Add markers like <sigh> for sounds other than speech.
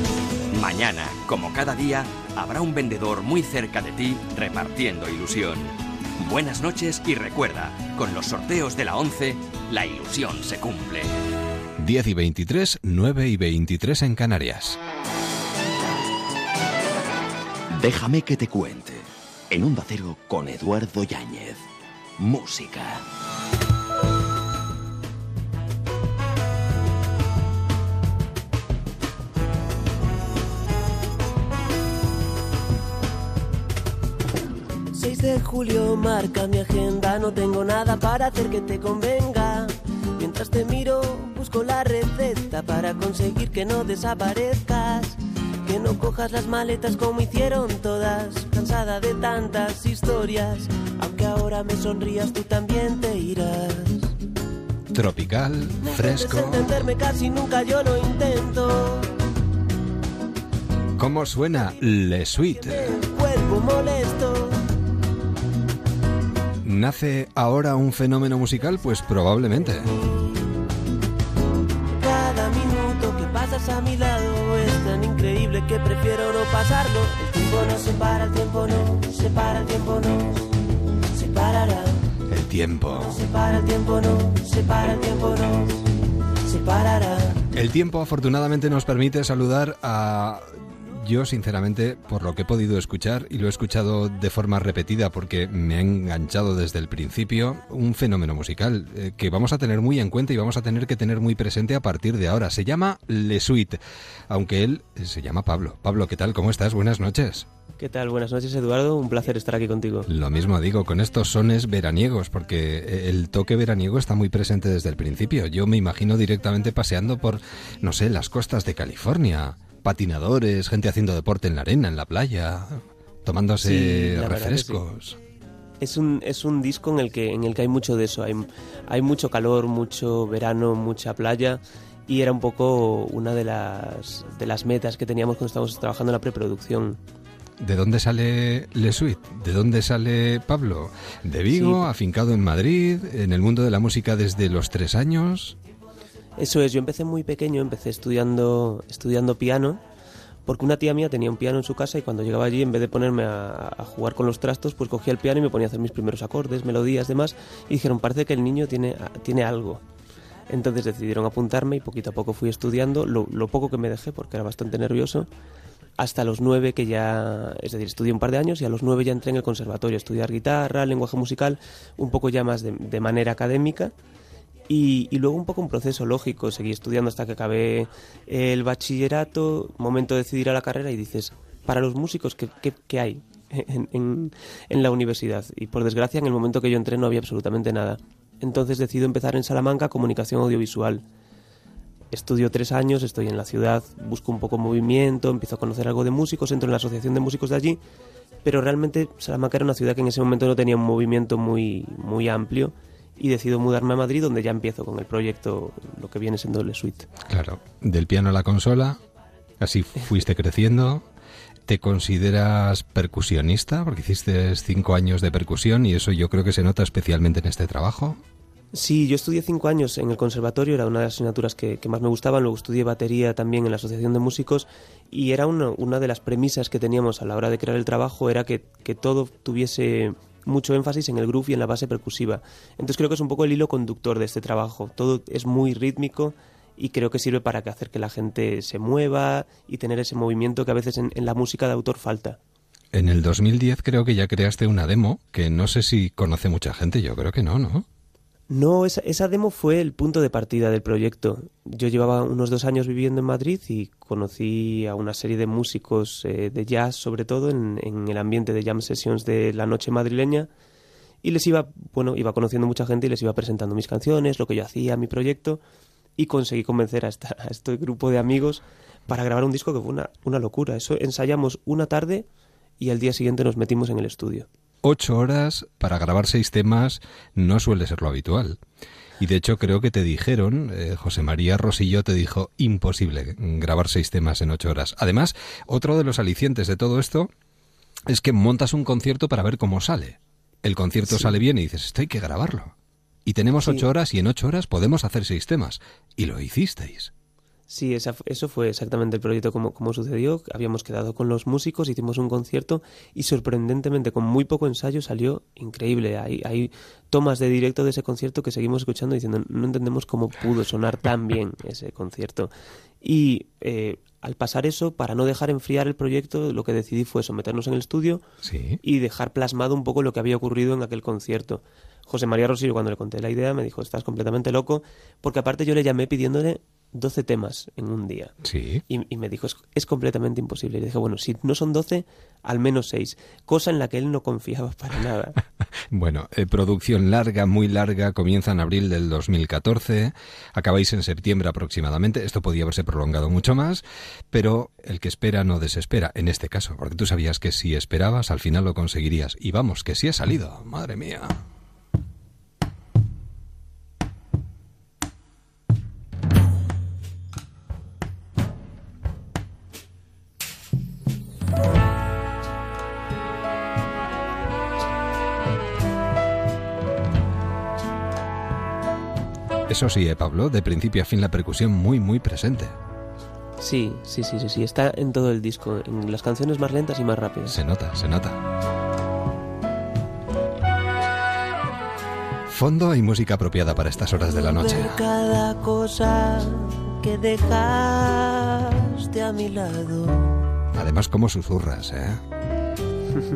Mañana, como cada día, habrá un vendedor muy cerca de ti repartiendo ilusión. Buenas noches y recuerda, con los sorteos de la 11, la ilusión se cumple. 10 y 23, 9 y 23 en Canarias. Déjame que te cuente. En un Cero con Eduardo Yáñez. Música. de julio marca mi agenda, no tengo nada para hacer que te convenga. Mientras te miro, busco la receta para conseguir que no desaparezcas. Que no cojas las maletas como hicieron todas, cansada de tantas historias. Aunque ahora me sonrías, tú también te irás. Tropical, fresco. entenderme casi nunca yo lo intento. ¿Cómo suena Le Suite? Cuerpo molesto. ¿Nace ahora un fenómeno musical? Pues probablemente. Cada minuto que pasas a mi lado que prefiero no pasarlo. El tiempo no se para, el tiempo no se para, el tiempo no se parará. El tiempo. No se para, el tiempo no se para, el tiempo no se parará. El tiempo afortunadamente nos permite saludar a yo, sinceramente, por lo que he podido escuchar, y lo he escuchado de forma repetida porque me ha enganchado desde el principio, un fenómeno musical eh, que vamos a tener muy en cuenta y vamos a tener que tener muy presente a partir de ahora. Se llama Le Suite, aunque él se llama Pablo. Pablo, ¿qué tal? ¿Cómo estás? Buenas noches. ¿Qué tal? Buenas noches, Eduardo. Un placer estar aquí contigo. Lo mismo digo, con estos sones veraniegos, porque el toque veraniego está muy presente desde el principio. Yo me imagino directamente paseando por, no sé, las costas de California patinadores, gente haciendo deporte en la arena, en la playa, tomándose refrescos. Es un, es un disco en el que en el que hay mucho de eso, hay, hay mucho calor, mucho verano, mucha playa y era un poco una de las de las metas que teníamos cuando estábamos trabajando en la preproducción. ¿De dónde sale Le Suite? ¿De dónde sale Pablo? ¿De Vigo, afincado en Madrid, en el mundo de la música desde los tres años? Eso es, yo empecé muy pequeño, empecé estudiando, estudiando piano, porque una tía mía tenía un piano en su casa y cuando llegaba allí, en vez de ponerme a, jugar con los trastos, pues cogía el piano y me ponía a hacer mis primeros acordes, melodías, demás, y dijeron, parece que el niño tiene, tiene algo. Entonces decidieron apuntarme y poquito a poco fui estudiando, lo, poco que me dejé, porque era bastante nervioso, hasta los nueve que ya, es decir, estudié un par de años y a los nueve ya entré en el conservatorio a estudiar guitarra, lenguaje musical, un poco ya más de manera académica y, luego un poco un proceso lógico, seguí estudiando hasta que acabé el bachillerato, momento de decidir a la carrera y dices, para los músicos, ¿qué, qué, hay <laughs> en, en, la universidad? Y por desgracia, en el momento que yo entré no había absolutamente nada. Entonces decido empezar en Salamanca comunicación audiovisual. estudio tres años, estoy en la ciudad, busco un poco movimiento, empiezo a conocer algo de músicos, entro en la asociación de músicos de allí, pero realmente Salamanca era una ciudad que en ese momento no tenía un movimiento muy, muy amplio y decido mudarme a Madrid donde ya empiezo con el proyecto, lo que viene siendo el Suite. Claro, del piano a la consola, así fuiste <laughs> creciendo. ¿Te consideras percusionista? Porque hiciste cinco años de percusión y eso yo creo que se nota especialmente en este trabajo. Sí, yo estudié cinco años en el conservatorio, era una de las asignaturas que, más me gustaban, luego estudié batería también en la Asociación de Músicos y era una, una de las premisas que teníamos a la hora de crear el trabajo, era que, que todo tuviese mucho énfasis en el groove y en la base percusiva. Entonces creo que es un poco el hilo conductor de este trabajo. Todo es muy rítmico y creo que sirve para hacer que la gente se mueva y tener ese movimiento que a veces en, la música de autor falta. En el 2010 creo que ya creaste una demo que no sé si conoce mucha gente, yo creo que no, ¿no? No, esa, esa, demo fue el punto de partida del proyecto. Yo llevaba unos dos años viviendo en Madrid y conocí a una serie de músicos eh, de jazz, sobre todo en, en, el ambiente de jam sessions de la noche madrileña, y les iba, bueno, iba conociendo mucha gente y les iba presentando mis canciones, lo que yo hacía, mi proyecto, y conseguí convencer a, esta, a este grupo de amigos para grabar un disco que fue una, una locura. Eso ensayamos una tarde y al día siguiente nos metimos en el estudio ocho horas para grabar seis temas no suele ser lo habitual. Y de hecho creo que te dijeron, eh, José María Rosillo te dijo, imposible grabar seis temas en ocho horas. Además, otro de los alicientes de todo esto es que montas un concierto para ver cómo sale. El concierto sale bien y dices, esto hay que grabarlo. Y tenemos ocho horas y en ocho horas podemos hacer seis temas. Y lo hicisteis. Sí, esa, eso fue exactamente el proyecto como, como sucedió. Habíamos quedado con los músicos, hicimos un concierto y sorprendentemente con muy poco ensayo salió increíble. Hay, hay tomas de directo de ese concierto que seguimos escuchando diciendo no entendemos cómo pudo sonar tan bien ese concierto. Y eh, al pasar eso, para no dejar enfriar el proyecto, lo que decidí fue someternos en el estudio y dejar plasmado un poco lo que había ocurrido en aquel concierto. José María Rosillo, cuando le conté la idea, me dijo, estás completamente loco, porque aparte yo le llamé pidiéndole 12 temas en un día. Sí. Y, me dijo, es, completamente imposible. Y le dije, bueno, si no son 12, al menos 6. Cosa en la que él no confiaba <laughs> para nada. <laughs> bueno, eh, producción larga, muy larga, comienza en abril del 2014, acabáis en septiembre aproximadamente. Esto podía haberse prolongado mucho más, pero el que espera no desespera, en este caso, porque tú sabías que si esperabas, al final lo conseguirías. Y vamos, que sí ha salido, madre mía. Eso sí, eh, Pablo, de principio a fin la percusión muy, muy presente. Sí, sí, sí, sí, sí, está en todo el disco, en las canciones más lentas y más rápidas. Se nota, se nota. Fondo y música apropiada para estas horas de la noche. Cada cosa que dejaste a mi lado. Además, como susurras, ¿eh?